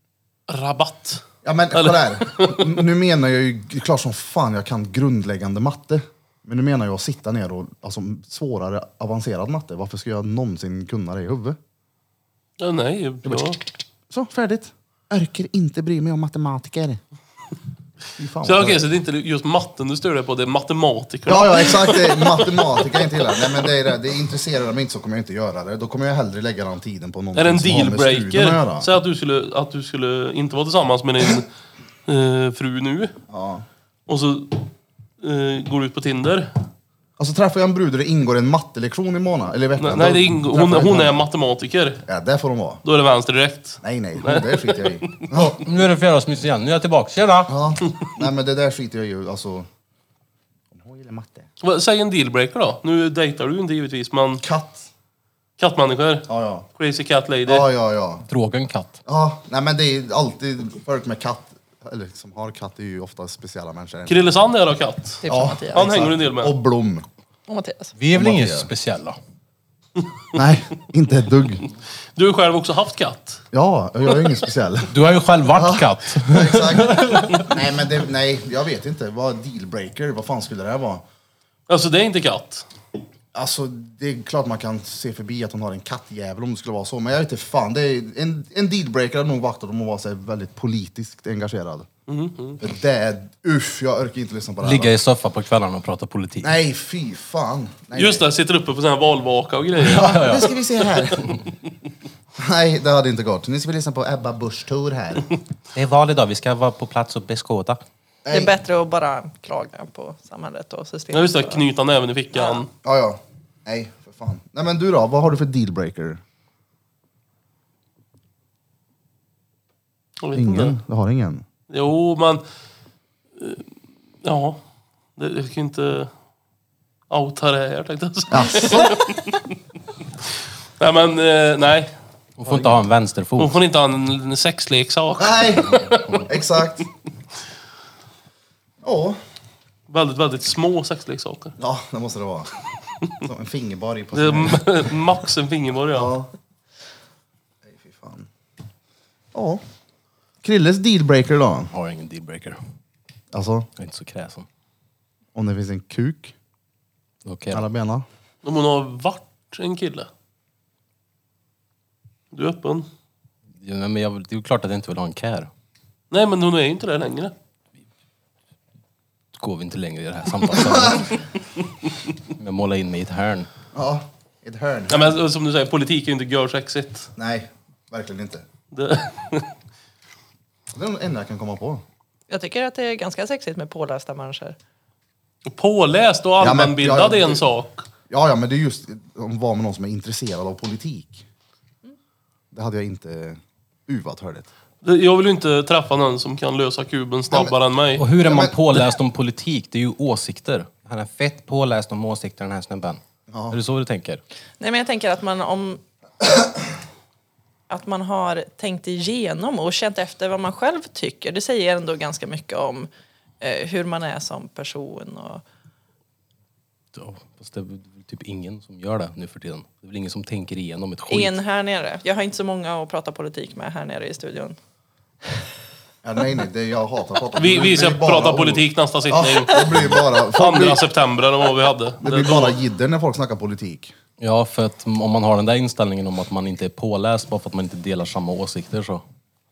Rabatt. Ja men Eller? kolla här. N- Nu menar jag ju, det är klart som fan jag kan grundläggande matte. Men nu menar jag att sitta ner och, alltså svårare avancerad matte. Varför ska jag någonsin kunna det i huvudet? Ja, nej, ja. Så, färdigt. Örker inte bry mig om matematiker. Fy fan, Så, vad- okej, så det är inte just matten du stör dig på, det är matematikerna. Ja, ja, exakt. Det är matematiker jag inte gillar. Nej, men det är det. Det intresserar mig inte så kommer jag inte göra det. Då kommer jag hellre lägga den tiden på någonting Är det en som har med studien att göra. dealbreaker? Säg att du, skulle, att du skulle inte vara tillsammans med din eh, fru nu. Ja. Och så eh, går du ut på Tinder. Alltså träffar jag en brud och det ingår en mattelektion i månaden, eller i veckan. Nej, nej då det är ing- hon, träffar jag hon inte är henne. matematiker. Ja, det får hon vara. Då är det vänster direkt. Nej, nej, hon, det skiter jag i. Ja. Nu är det fredagsmys igen, nu är jag tillbaka. Tjena! Ja. Nej, men det där skiter jag i. Alltså... Hon gillar matte. Vad- Säg en dealbreaker då. Nu dejtar du inte givetvis, men Katt. kattmänniskor. Ja, ja. Crazy cat lady. Ja, ja, ja. Tråken katt. Ja, nej men det är alltid folk med katt, eller som har katt, är ju ofta speciella människor. Krille Sand är då katt. Typ som Ja, Mattias. Han hänger du en del med. Och Blom. Och Mattias. Vi är väl Vad inget är det? speciella? Nej, inte ett dugg. Du har själv också haft katt. Ja, jag är ingen speciell. Du har ju själv varit katt. Exakt. Nej, men det, nej, jag vet inte. Vad dealbreaker, vad fan skulle det här vara? Alltså det är inte katt. Alltså, det är klart man kan se förbi att hon har en kattjävel om det skulle vara så, men jag vet inte fan. Det är, en, en dealbreaker hade nog varit om hon var så här, väldigt politiskt engagerad. Mm, Det är, usch, jag orkar inte lyssna på det här. Ligga i soffan på kvällarna och prata politik. Nej, fy fan. Nej, Just nej. det, sitter uppe på sån här valvaka och grejer. Nu ska vi se här. nej, det hade inte gått. Nu ska vi lyssna på Ebba Busch Thor här. Det är val idag, vi ska vara på plats och beskåda. Det Nej. är bättre att bara klaga på samhället och systemet. Ja just det, knyta näven i fickan. Ja, ja. Nej, för fan. Nej, men du då? Vad har du för dealbreaker? Jag vet inte. Ingen? Du har ingen? Jo, men... eh, Ja. Det, jag kan ju inte outa det här tänkte jag säga. Nej men, eh, nej. Hon får inte ha en Hon vänsterfot. får inte ha en sexleksak. Nej, exakt. Ja, Väldigt, väldigt små sexleksaker. ja, det måste det vara. Som en fingerborg på Det sin... är max en fingerborg ja. Ja. Nej, fy fan. Ja. Krilles dealbreaker då? Har ingen dealbreaker. Alltså, Jag är inte så kräsen. om det finns en kuk, Okej. alla bena. Om hon har varit en kille. Du är öppen. Ja, men jag, det är ju klart att jag inte vill ha en care. Nej men hon är ju inte det längre. Då går vi inte längre i det här samtalet. jag målar in mig i ett hörn. Ja, ett hörn. Nej men alltså, som du säger, politik är ju inte görsexigt. Nej, verkligen inte. Det- Det är den enda jag kan komma på. Jag tycker att det är ganska sexigt med pålästa människor. Påläst och men- allmänbildad ja, ja, är en det- sak. Ja, ja, men det är just om vara med någon som är intresserad av politik. Det hade jag inte... Uh, vad törligt. Jag vill ju inte träffa någon som kan lösa kuben snabbare än mig. Och hur är man men- påläst om politik? Det är ju åsikter. Han är fett påläst om åsikter den här snubben. Är det så du tänker? Nej men jag tänker att man om... Att man har tänkt igenom och känt efter vad man själv tycker. Det säger ändå ganska mycket om eh, hur man är som person. Och, Ja, fast det är väl typ ingen som gör det nu för tiden. Det är väl ingen som tänker igenom ett skit. en här nere. Jag har inte så många att prata politik med här nere i studion. Ja, nej, nej, det, jag hatar att prata Vi, det blir vi ska bara prata oro. politik nästa Ja, sittning. det blir bara... folk blir- Andra september eller vad vi hade. Det blir bara jidder när folk snackar politik. Ja, för att om man har den där inställningen om att man inte är påläst bara för att man inte delar samma åsikter så.